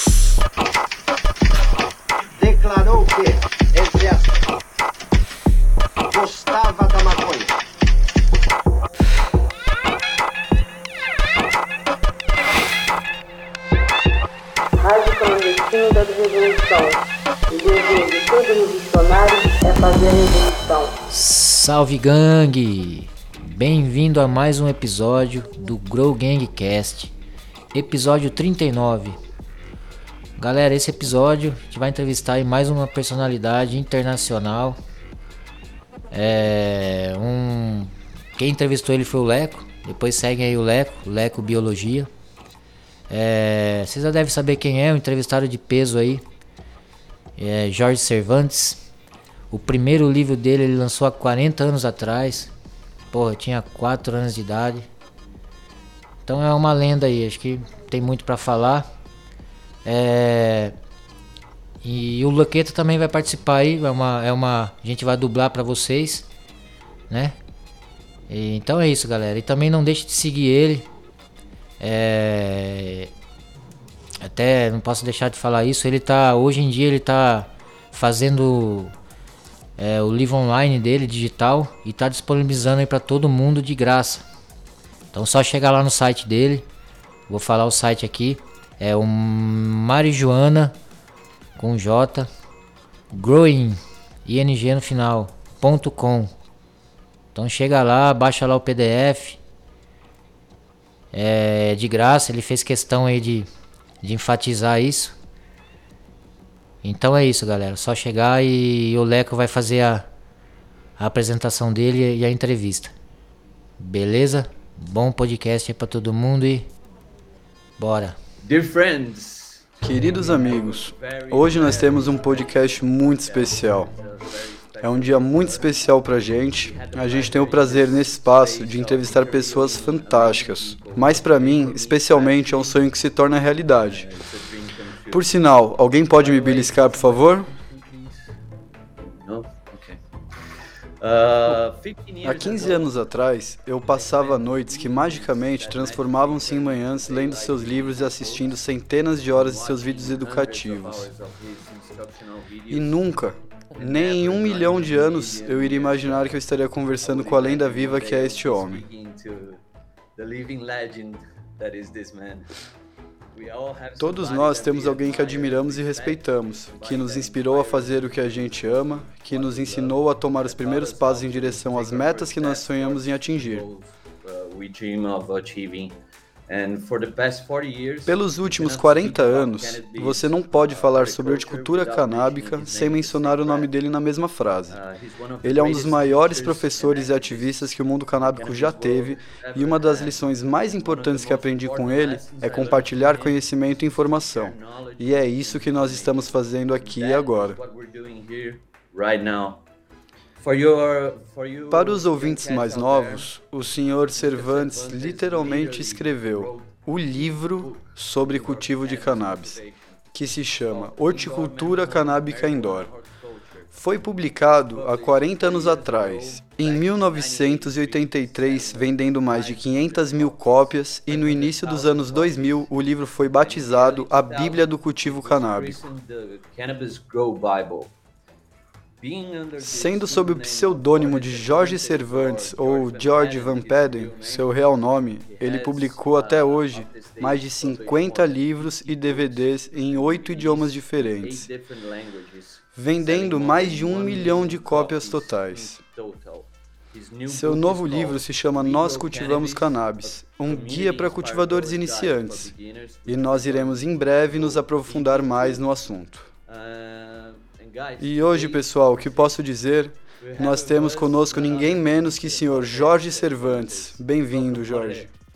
declarou que, entre aspas, gostava da maconha. Rádio clandestino da revolução. O dever de todo revolucionário é fazer a revolução. Salve gangue! Bem-vindo a mais um episódio do Grow Gang Cast, episódio 39. Galera, esse episódio a gente vai entrevistar mais uma personalidade internacional. É um quem entrevistou ele foi o Leco. Depois seguem aí o Leco, Leco Biologia. É, vocês já devem saber quem é, o entrevistado de peso aí. É Jorge Cervantes. O primeiro livro dele ele lançou há 40 anos atrás. Porra, eu tinha 4 anos de idade. Então é uma lenda aí, acho que tem muito para falar. É... E o Luqueta também vai participar aí, é uma, é uma, a gente vai dublar para vocês, né? E, então é isso, galera. E também não deixe de seguir ele. É... Até não posso deixar de falar isso. Ele tá hoje em dia ele tá fazendo é, o livro online dele digital e tá disponibilizando aí para todo mundo de graça. Então só chegar lá no site dele. Vou falar o site aqui. É o Marijuana com J Growing ING no final ponto .com. Então chega lá, baixa lá o PDF. É de graça, ele fez questão aí de, de enfatizar isso. Então é isso, galera. Só chegar e o Leco vai fazer a, a apresentação dele e a entrevista. Beleza? Bom podcast aí pra todo mundo e bora. Dear friends, Queridos amigos, hoje nós temos um podcast muito especial. É um dia muito especial pra gente. A gente tem o prazer nesse espaço de entrevistar pessoas fantásticas. Mas pra mim, especialmente, é um sonho que se torna realidade. Por sinal, alguém pode me beliscar, por favor? Uh, 15 years Há 15 ago, anos atrás, eu passava noites que magicamente transformavam-se em manhãs lendo seus livros e assistindo centenas de horas de seus vídeos educativos. E nunca, nem em um milhão de anos, eu iria imaginar que eu estaria conversando com a lenda viva que é este homem. Todos nós temos alguém que admiramos e respeitamos, que nos inspirou a fazer o que a gente ama, que nos ensinou a tomar os primeiros passos em direção às metas que nós sonhamos em atingir. We dream of achieving. And for the past 40 years, Pelos últimos cannot 40 speak about anos, você não pode falar sobre horticultura canábica sem mencionar o nome dele na mesma frase. Uh, Ele é um dos maiores professores e ativistas que o mundo canábico já teve, e uma das lições mais importantes que aprendi com ele é compartilhar conhecimento e informação. E é isso que nós estamos fazendo aqui e agora. Right now. Your, you, Para os ouvintes mais novos, o Sr. Cervantes literalmente escreveu o livro sobre cultivo de cannabis, que se chama Horticultura Canábica Indoor. Foi publicado há 40 anos atrás, em 1983, vendendo mais de 500 mil cópias, e no início dos anos 2000, o livro foi batizado a Bíblia do Cultivo Canábico. Sendo sob o pseudônimo de Jorge Cervantes ou George Van Paden, seu real nome, ele publicou até hoje mais de 50 livros e DVDs em oito idiomas diferentes, vendendo mais de um milhão de cópias totais. Seu novo livro se chama Nós Cultivamos Cannabis, um guia para cultivadores iniciantes, e nós iremos em breve nos aprofundar mais no assunto. E hoje, pessoal, o que posso dizer? Nós temos conosco ninguém menos que o senhor Jorge Cervantes. Bem-vindo, Jorge.